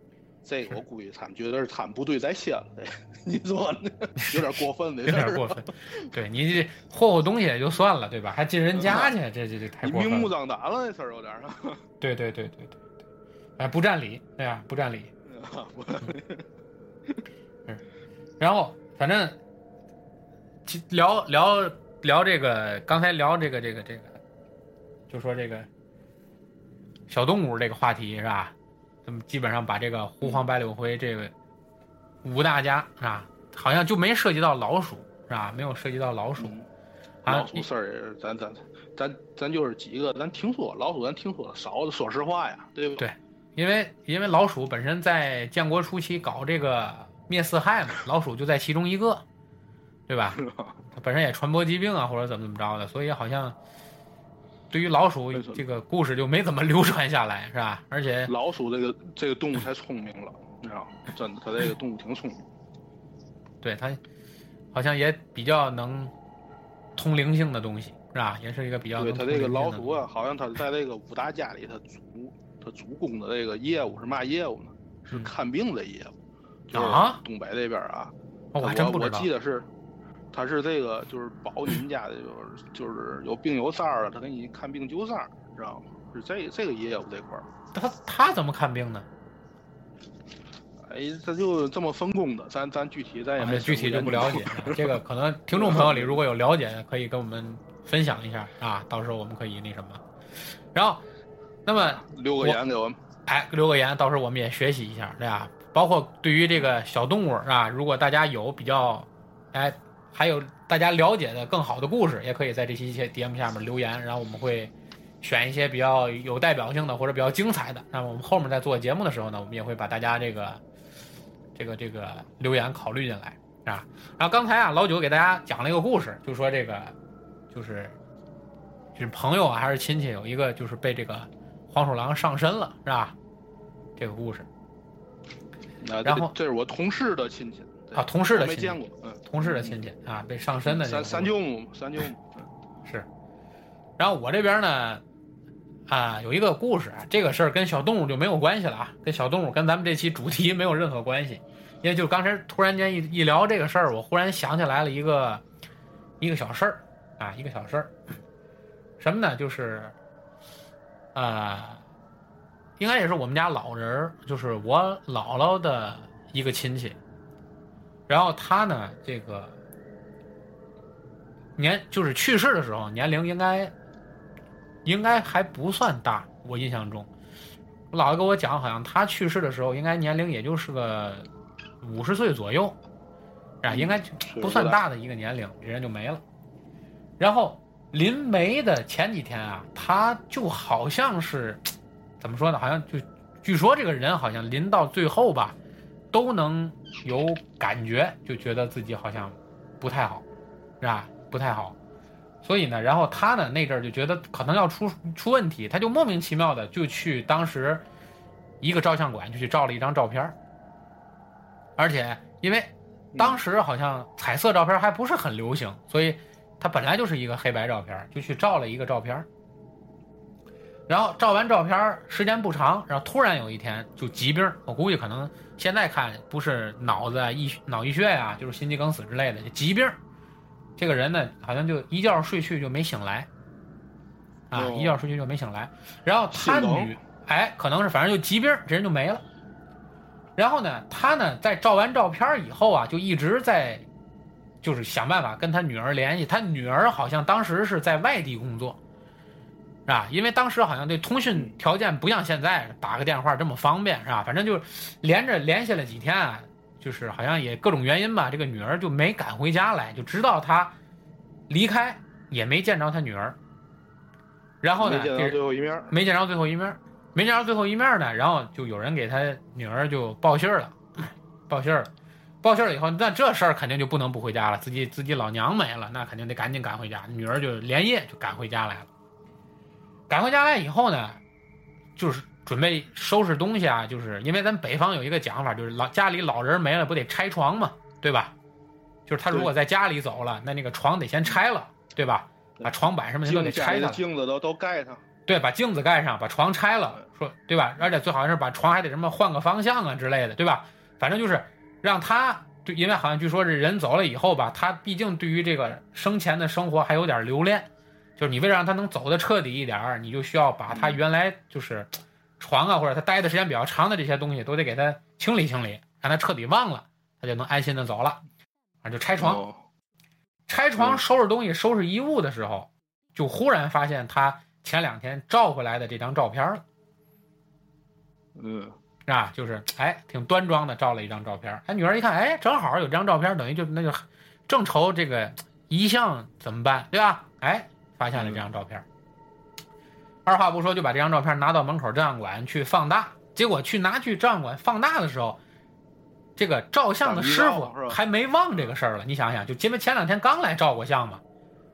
这个我估计他们觉得是他们不对在先了，你说有点过分，这有点过分。对你这霍霍东西也就算了，对吧？还进人家去，这这这太过分了。明目张胆了，那事儿有点。对对对对对对，哎，不占理，对吧？不占理。然后反正其聊聊聊这个，刚才聊这个这个这个，就说这个小动物这个话题是吧？咱们基本上把这个狐黄白柳灰这个五大家是吧？好像就没涉及到老鼠是吧？没有涉及到老鼠。老鼠事儿咱咱咱咱就是几个，咱听说老鼠，咱听说的少的，说实话呀，对不对因为因为老鼠本身在建国初期搞这个灭四害嘛，老鼠就在其中一个，对吧？它本身也传播疾病啊，或者怎么怎么着的，所以好像对于老鼠这个故事就没怎么流传下来，是吧？而且老鼠这个这个动物太聪明了，你知道吗？真的，它这个动物挺聪明。对它好像也比较能通灵性的东西，是吧？也是一个比较对它这个老鼠啊，好像它在这个五大家里，它主它主攻的这个业务是嘛业务呢？是嗯看病的业务。就是啊东北这边啊，哦我还真不知道我记。得是，他是这个就是保你们家的，就是就是有病有灾儿了，他给你看病救灾儿，知道吗？是这这个业务这块儿。他他怎么看病呢？哎，他就这么分工的，咱咱具体咱也没、啊具体就不了 解。这个可能听众朋友里如果有了解的，可以跟我们分享一下啊，到时候我们可以那什么。然后，那么留个言给我们。哎留个言，到时候我们也学习一下，对吧？包括对于这个小动物啊，如果大家有比较，哎，还有大家了解的更好的故事，也可以在这期节目下面留言，然后我们会选一些比较有代表性的或者比较精彩的。那么我们后面在做节目的时候呢，我们也会把大家这个这个这个留言考虑进来啊。然后刚才啊，老九给大家讲了一个故事，就说这个就是就是朋友啊还是亲戚有一个就是被这个黄鼠狼上身了，是吧？这个故事啊，然后这这是我同事的亲戚啊，同事的亲戚我没见过，嗯，同事的亲戚啊，被上身的这个三三舅母，三舅母，嗯是。然后我这边呢，啊，有一个故事啊，这个事儿跟小动物就没有关系了啊，跟小动物跟咱们这期主题没有任何关系，因为就刚才突然间一一聊这个事儿，我忽然想起来了一个一个小事儿啊，一个小事儿，什么呢？就是啊、应该也是我们家老人儿，就是我姥姥的一个亲戚，然后他呢，这个年就是去世的时候年龄应该应该还不算大，我印象中，我姥爷跟我讲，好像他去世的时候应该年龄也就是个五十岁左右，啊，应该不算大的一个年龄，这人就没了。然后临没的前几天啊，他就好像是怎么说呢？好像就据说这个人好像临到最后吧，都能有感觉，就觉得自己好像不太好，是吧？不太好。所以呢，然后他呢那阵儿就觉得可能要出出问题，他就莫名其妙的就去当时一个照相馆就去照了一张照片儿而且因为当时好像彩色照片还不是很流行，所以他本来就是一个黑白照片，就去照了一个照片儿然后照完照片儿时间不长，然后突然有一天就疾病，我估计可能现在看不是脑子啊溢脑溢血呀、就是心肌梗死之类的疾病。这个人呢，好像就一觉睡去就没醒来，啊，哦一觉睡去就没醒来。然后他女，哎，可能是反正就疾病，这人就没了。然后呢，他呢在照完照片以后啊，就一直在，就是想办法跟他女儿联系。他女儿好像当时是在外地工作，是吧？因为当时好像这通讯条件不像现在打个电话这么方便，是吧？反正就连着联系了几天啊，就是好像也各种原因吧，这个女儿就没赶回家来，就直到他离开，也没见着他女儿。然后呢，没见着最后一面。没见着最后一面，没见着最后一面呢，然后就有人给他女儿就报信儿了，报信儿了，报信儿了以后，那这事儿肯定就不能不回家了，自己自己老娘没了，那肯定得赶紧赶回家，女儿就连夜就赶回家来了。赶回家来以后呢，就是准备收拾东西啊，就是因为咱北方有一个讲法，就是老家里老人没了不得拆床嘛，对吧？就是他如果在家里走了，那那个床得先拆了，对吧？把床板什么的都得拆了。镜子都都盖上。对，把镜子盖上，把床拆了，说对吧？而且最好是把床还得什么换个方向啊之类的，对吧？反正就是让他，对，因为好像据说这人走了以后吧，他毕竟对于这个生前的生活还有点留恋，就是你为了让他能走的彻底一点儿，你就需要把他原来就是床啊或者他待的时间比较长的这些东西都得给他清理清理，让他彻底忘了，他就能安心的走了。啊，就拆床，哦拆床嗯收拾东西、收拾衣物的时候，就忽然发现他前两天照回来的这张照片了。嗯，啊，就是哎，挺端庄的照了一张照片。他女儿一看，哎，正好有这张照片，等于就那就正愁这个遗像怎么办，对吧？哎，发现了这张照片。二话不说就把这张照片拿到门口照相馆去放大，结果去拿去照相馆放大的时候，这个照相的师傅还没忘这个事儿了。你想想，就因为前两天刚来照过相嘛，